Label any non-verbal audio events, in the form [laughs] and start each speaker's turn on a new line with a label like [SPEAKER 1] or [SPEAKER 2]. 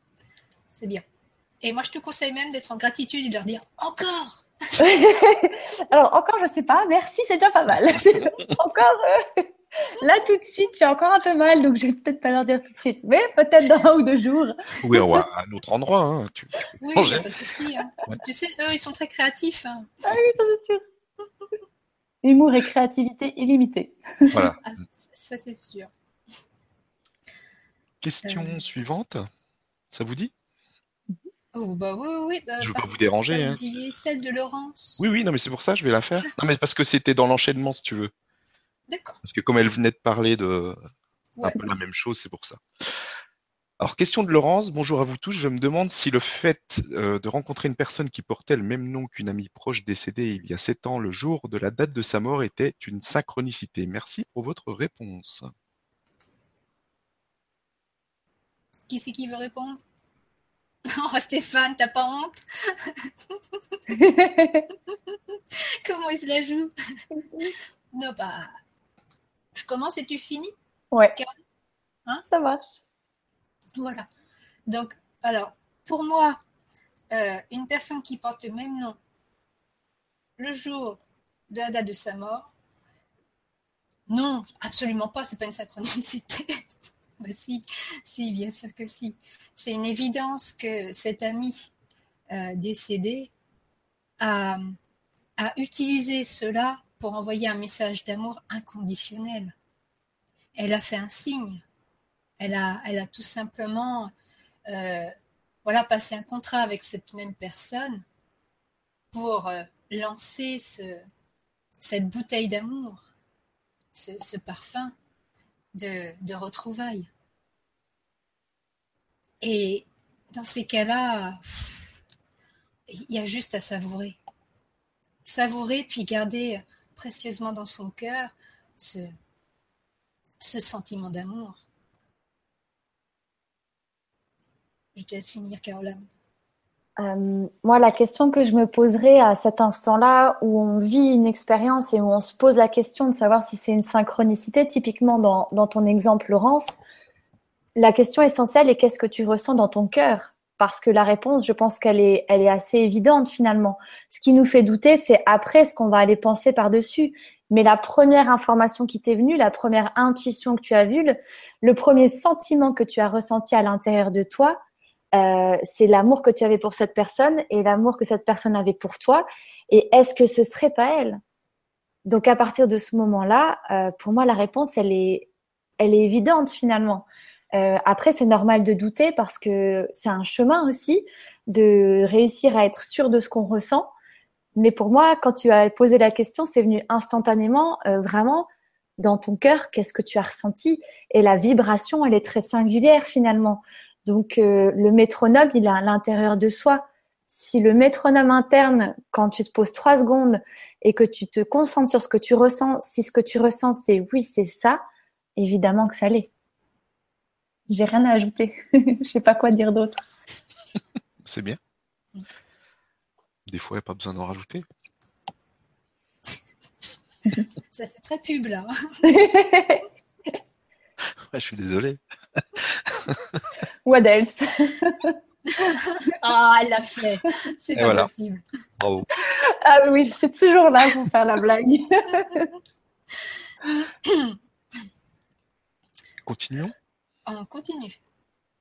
[SPEAKER 1] C'est bien. Et moi, je te conseille même d'être en gratitude et de leur dire encore. [laughs]
[SPEAKER 2] Alors, encore, je sais pas. Merci, c'est déjà pas mal. [laughs] encore, euh, là, tout de suite, j'ai encore un peu mal, donc je vais peut-être pas leur dire tout de suite. Mais peut-être dans un ou deux jours.
[SPEAKER 3] Oui, à un autre endroit. Hein. Tu,
[SPEAKER 1] oui, pas de souci. Hein. Tu sais, eux, ils sont très créatifs. Hein.
[SPEAKER 2] Ah oui, ça c'est sûr. Humour et créativité illimitée.
[SPEAKER 3] Voilà.
[SPEAKER 1] Ah, ça, c'est sûr.
[SPEAKER 3] Question euh... suivante. Ça vous dit?
[SPEAKER 1] Oh bah oui, oui. Bah,
[SPEAKER 3] je ne veux pas vous déranger. Hein.
[SPEAKER 1] celle de Laurence.
[SPEAKER 3] Oui, oui, non, mais c'est pour ça je vais la faire. Non, mais parce que c'était dans l'enchaînement, si tu veux.
[SPEAKER 1] D'accord.
[SPEAKER 3] Parce que comme elle venait de parler de ouais. un peu la même chose, c'est pour ça. Alors, question de Laurence. Bonjour à vous tous. Je me demande si le fait euh, de rencontrer une personne qui portait le même nom qu'une amie proche décédée il y a sept ans, le jour de la date de sa mort, était une synchronicité? Merci pour votre réponse.
[SPEAKER 1] Qui c'est qui veut répondre? Oh [laughs] Stéphane, t'as pas honte [laughs] Comment il se la joue [laughs] Non, bah. Je commence et tu finis
[SPEAKER 2] Ouais. Hein Ça marche.
[SPEAKER 1] Voilà. Donc, alors, pour moi, euh, une personne qui porte le même nom le jour de la date de sa mort, non, absolument pas, c'est pas une synchronicité. Si, si, bien sûr que si. C'est une évidence que cet ami euh, décédé a, utilisé cela pour envoyer un message d'amour inconditionnel. Elle a fait un signe. Elle a, elle a tout simplement euh, voilà, passé un contrat avec cette même personne pour euh, lancer ce, cette bouteille d'amour, ce parfum de, retrouvailles. Et dans ces cas-là, il y a juste à savourer. Savourer puis garder précieusement dans son cœur ce, ce sentiment d'amour. Je te laisse finir, Caroline.
[SPEAKER 2] Euh, moi, la question que je me poserais à cet instant-là où on vit une expérience et où on se pose la question de savoir si c'est une synchronicité, typiquement dans, ton exemple, Laurence, la question essentielle est qu'est-ce que tu ressens dans ton cœur? Parce que la réponse, je pense qu'elle est, elle est assez évidente finalement. Ce qui nous fait douter, c'est après ce qu'on va aller penser par-dessus. Mais la première information qui t'est venue, la première intuition que tu as vue, le, premier sentiment que tu as ressenti à l'intérieur de toi, euh, c'est l'amour que tu avais pour cette personne et l'amour que cette personne avait pour toi. Et est-ce que ce serait pas elle? Donc à partir de ce moment-là, euh, pour moi, la réponse, elle est, elle est évidente finalement. Euh, après, c'est normal de douter parce que c'est un chemin aussi de réussir à être sûr de ce qu'on ressent. Mais pour moi, quand tu as posé la question, c'est venu instantanément, vraiment dans ton cœur, qu'est-ce que tu as ressenti? Et la vibration, elle est très singulière finalement. Donc euh, le métronome, il est à l'intérieur de soi. Si le métronome interne, quand tu te poses trois secondes et que tu te concentres sur ce que tu ressens, si ce que tu ressens c'est oui, c'est ça, évidemment que ça l'est. J'ai rien à ajouter. [laughs] Je sais pas quoi dire d'autre.
[SPEAKER 3] C'est bien. Des fois, il n'y a pas besoin d'en rajouter. [laughs]
[SPEAKER 1] Ça fait très pub là. [laughs]
[SPEAKER 3] je suis désolé.
[SPEAKER 2] What [laughs] else
[SPEAKER 1] Ah, elle l'a fait. C'est pas possible.
[SPEAKER 3] Bravo.
[SPEAKER 2] Ah oui, je suis toujours là pour faire la blague. [coughs]
[SPEAKER 3] Continuons.
[SPEAKER 1] On continue.